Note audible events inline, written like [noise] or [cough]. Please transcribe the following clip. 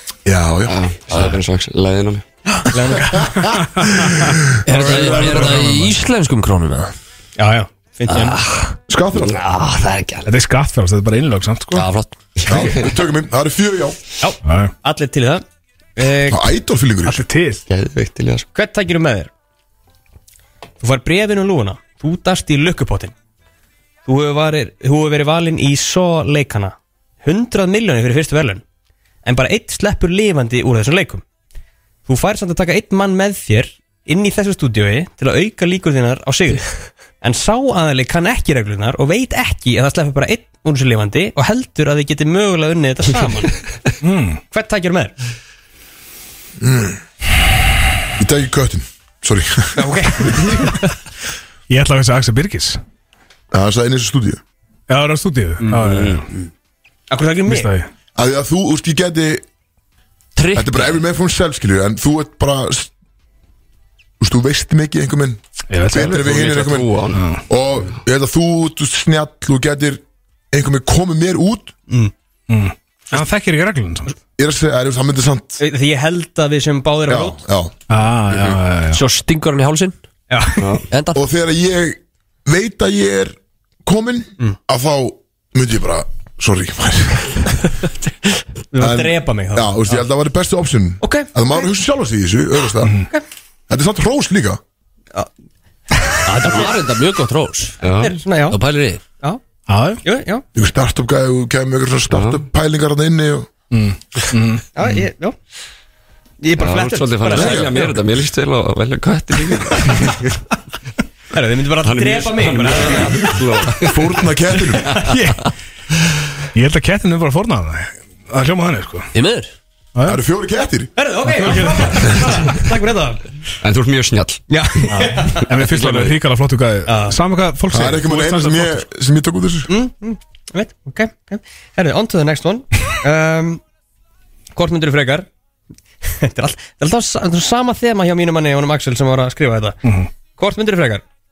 já Það er bara eins og Axel, leiðin á mig er þetta- er þetta í íslenskum krónum eða? Já, já, 50M Sko, Skattfjörðs? Já, það er ekki alveg Þetta er skattfjárhans, þetta er bara innlög samt sko Já, flott Já, við tökum inn, það eru fjör já Já, Allir til í það Eh, Það er ædolfýlingur Allir til Geðveikt til í það sko Hvert tækir þú með þér? Þú fær brefin um lúuna Þú dast í lukkupottin Þú hefur, varir, þú hefur verið valinn í svo leikana 100 miljónir fyrir fyrstu verðlun En bara eitt sleppur lifandi úr þessum leikum Þú fær samt að taka einn mann með þér Inn í þessu stúdíói Til að auka líkur þínar á sigur En sá aðali kann ekki reglunar Og veit ekki að það sleppur bara einn úr þessu lifandi Og heldur að þið geti mögulega unnið þetta saman Hvert tækir þú með þér? Ég tæki köttin, sorry [laughs] [laughs] Ég ætla að þessi Axel Birgis Já, Það er það einu þessu stúdíu það er á stúdíu Já, já, já, Akkur tækir mig? mistaði ég. Af því að þú, úrst, ég geti Trygg Þetta er bara every man for himself, skilju En þú ert bara Úrst, þú veist mikið einhver minn Ég veit það Betur við hinir einhver minn Trú á hann Og ég held að þú, þú ert snjall Þú getur einhver minn komið mér út En það þekkir ekki reglun samt Ég er að segja, er, það myndir samt Því ég held að við sem báðir á Já, rót já Já, já, já, já Svo stingur hann í hálsin Já. Enda Og þegar ég veit að ég er komin Að þá myndi ég bara Sorry, [laughs] maður Þú var En- að drepa mig þá Já, þú veist, ég held að það væri bestu option Ok. Að maður hugsa sjálfast í þessu, öðvast það Þetta er samt hrós líka Þetta var þetta mjög gott rós Þetta er svona, já, Og pælir í því. já, Já, já. jú, já, Ykkur startup gæði og kemur ykkur svona startup pælingar hann inni og já, Mm. ég, já Ég er bara Það er flettur svolítið fann að Bara- segja mér þetta Mér líst vel á að velja Mm. kötti líka Herra, þið myndir bara að drepa mig bara. fórna [laughs] kettinum [laughs] Ég Ég held að kettin er bara fornað Það hljóma þannig sko Í miður Það eru fjóri kettir Herra, [laughs] ok, frábært. takk fyrir þetta En þú ert mjög snjall Já, En við fyrst alveg ríkala flottu gæði Saman hvað fólk Það er segir ekki þú maður veist einn það sem sem ég, sem ég tók út Mm. þessu veit, ok, ok Herra, on to the next [laughs] one um, Hvort myndir þú frekar [laughs] Þetta er allt- þetta er alltaf sa- þetta er sama þema hjá mínu manni Jónum Axel sem var að skrifa þetta Mhm. Hvort myndir þú frekar